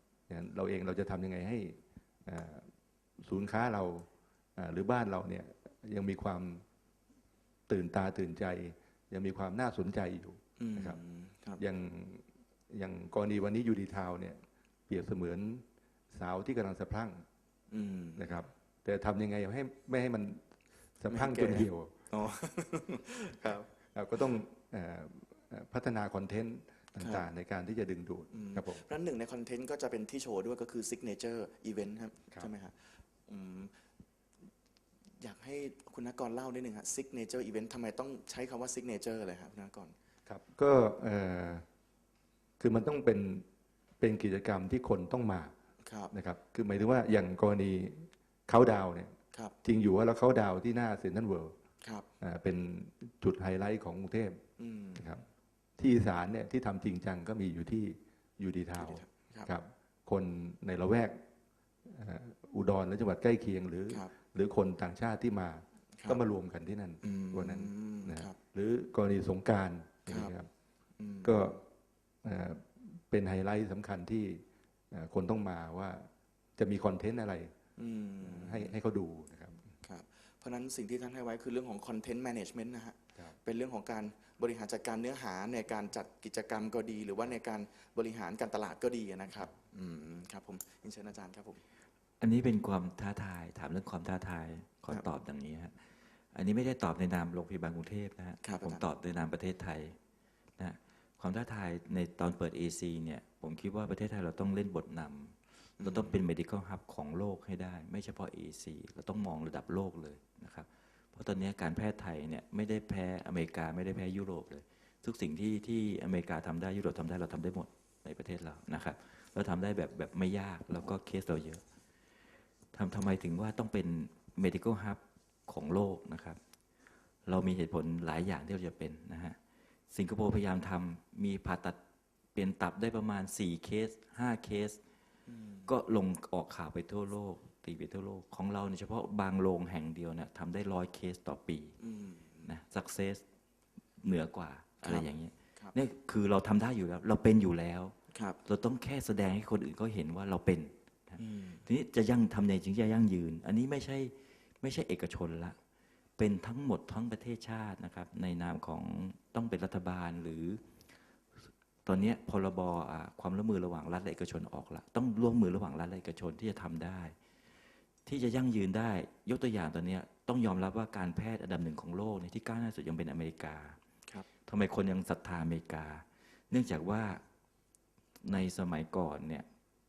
เราเองเราจะทำยังไงให้เอ่อศูนย์ค้าเราเอ่อหรือบ้านเราเนี่ยยังมีความตื่นตาตื่นใจ ยังมีความน่าสนใจอยู่อืมนะครับครับอย่างอย่างกรณีวันนี้ยูดีทาวเนี่ย เปรียบเสมือนสาวที่กำลังสะพรั่งอืมนะครับ แต่ทำยังไงให้ไม่ให้มันสะพรั่งไม่จให้นแก่เหี่ยวอ๋อครับเราก็ต้องเอ่อเอ่อพัฒนาคอนเทนต์ ต่างๆ ในการที่จะดึงดูดอืมครับผมเพราะฉะนั้นหนึ่งในคอนเทนต์ก็จะเป็นที่โชว์ด้วยก็คือ signature event ครับครับใช่ไหมครับอืมอยากให้คุณนกรเล่านิดหนึ่งฮะ signature event ทำไมต้องใช้คำว่า signature เลยครับคุณนกรครับก็เอ่อคือมันต้องเป็นเป็นกิจกรรมที่คนต้องมาครับนะครับคือหมายถึงว่าอย่างกรณีเขาดาวเนี่ยครับจริงอยู่ว่าเราเขาดาวที่หน้าเซ็นทรัลเวิลด์ครับเป็นจุดไฮไลท์ของกรุงเทพอืมนะครับ ที่อีสานเนี่ยที่ทำจริงจังก็มีอยู่ที่ยูดีทาวครับครับ คนในละแวกเอ่ออุดรและจังหวัดใกล้เคียงหรือครับหรือคนต่างชาติที่มาครับก็มารวมกันที่นั่นอืมวันนั้นนะคครัรับบหรือกรณีสงกรารครับนะครับอืมก็เอ่อเป็นไฮไลท์สำคัญที่เอ่อคนต้องมาว่าจะมีคอนเทนต์อะไรอืมให้ให้เขาดูนะครับครับเพราะฉะนั้นสิ่งที่ท่านให้ไว้คือเรื่องของ content management นะฮะครับเป็นเรื่องของการบริหารจัดการเนื้อหาในการจัดกิจกรรมก็ดี หรือว่าในการบริหารการตลาดก็ดีนะครับอืมครับผมอินเชิญอาจารย์ครับผมอันนี้เป็นความท้าทายถามเรื่องความท้าทายขอครับตอบอย่างนี้ฮะอันนี้ไม่ได้ตอบในนามโรงพยาบาลกรุงเทพนะฮะครับผมอาจารย์ตอบในนามประเทศไทยนะฮะความท้าทายในตอนเปิด AC เนี่ยผมคิดว่าประเทศไทยเราต้องเล่นบทนำเราต้องเป็น medical hub ของโลกให้ได้ ไม่เฉพาะ AC เราต้องมองระดับโลกเลยนะครับ เพราะตอนนี้การแพทย์ไทยเนี่ยไม่ได้แพ้อเมริกาไม่ได้แพ้ยุโรปเลย ทุกสิ่งที่ที่อเมริกาทำได้ยุโรปทำได้เราทำได้หมดในประเทศเรานะครับเราทำได้แบบแบบไม่ยากแล้วก็เคสเราเยอะทำทำไมถึงว่าต้องเป็น medical hub ของโลกนะครับ เรามีเหตุผลหลายอย่างที่เราจะเป็นนะฮะสิงคโปร์พยายามทำมีผ่าตัดเปลี่ยนตับได้ประมาณ 4 เคส 5 เคส ก็ลงออกข่าวไปทั่วโลก ตีไปทั่วโลก ของเราเนี่ยเฉพาะบางโรงแห่งเดียวเนี่ยทำได้ร้อยเคสต่อปีอืมนะ success เหนือกว่าอะไรครับอย่างเงี้ยครับนี่คือเราทำได้อยู่แล้ว เราเป็นอยู่แล้วครับเราต้องแค่แสดงให้คนอื่นเขาเห็นว่าเราเป็นอืมทีนี้จะยั่งทำในจึงจะยั่งยืน อันนี้ไม่ใช่ไม่ใช่เอกชนละ เป็นทั้งหมดทั้งประเทศชาตินะครับ ในนามของต้องเป็นรัฐบาลหรือ ตอนเนี้ยพรบอ่าความร่วมมือระหว่างรัฐและเอกชนออกละต้องร่วมมือระหว่างรัฐและเอกชนที่จะทำได้ ที่จะยั่งยืนได้ยกตัวอย่างตอนเนี้ยต้องยอมรับว่าการแพทย์อันดับหนึ่งของโลกเนี่ยที่ก้าวหน้าสุดยังเป็นอเมริกาครับทำไมคนยังศรัทธาอเมริกา เนื่องจากว่าในสมัยก่อนเนี่ย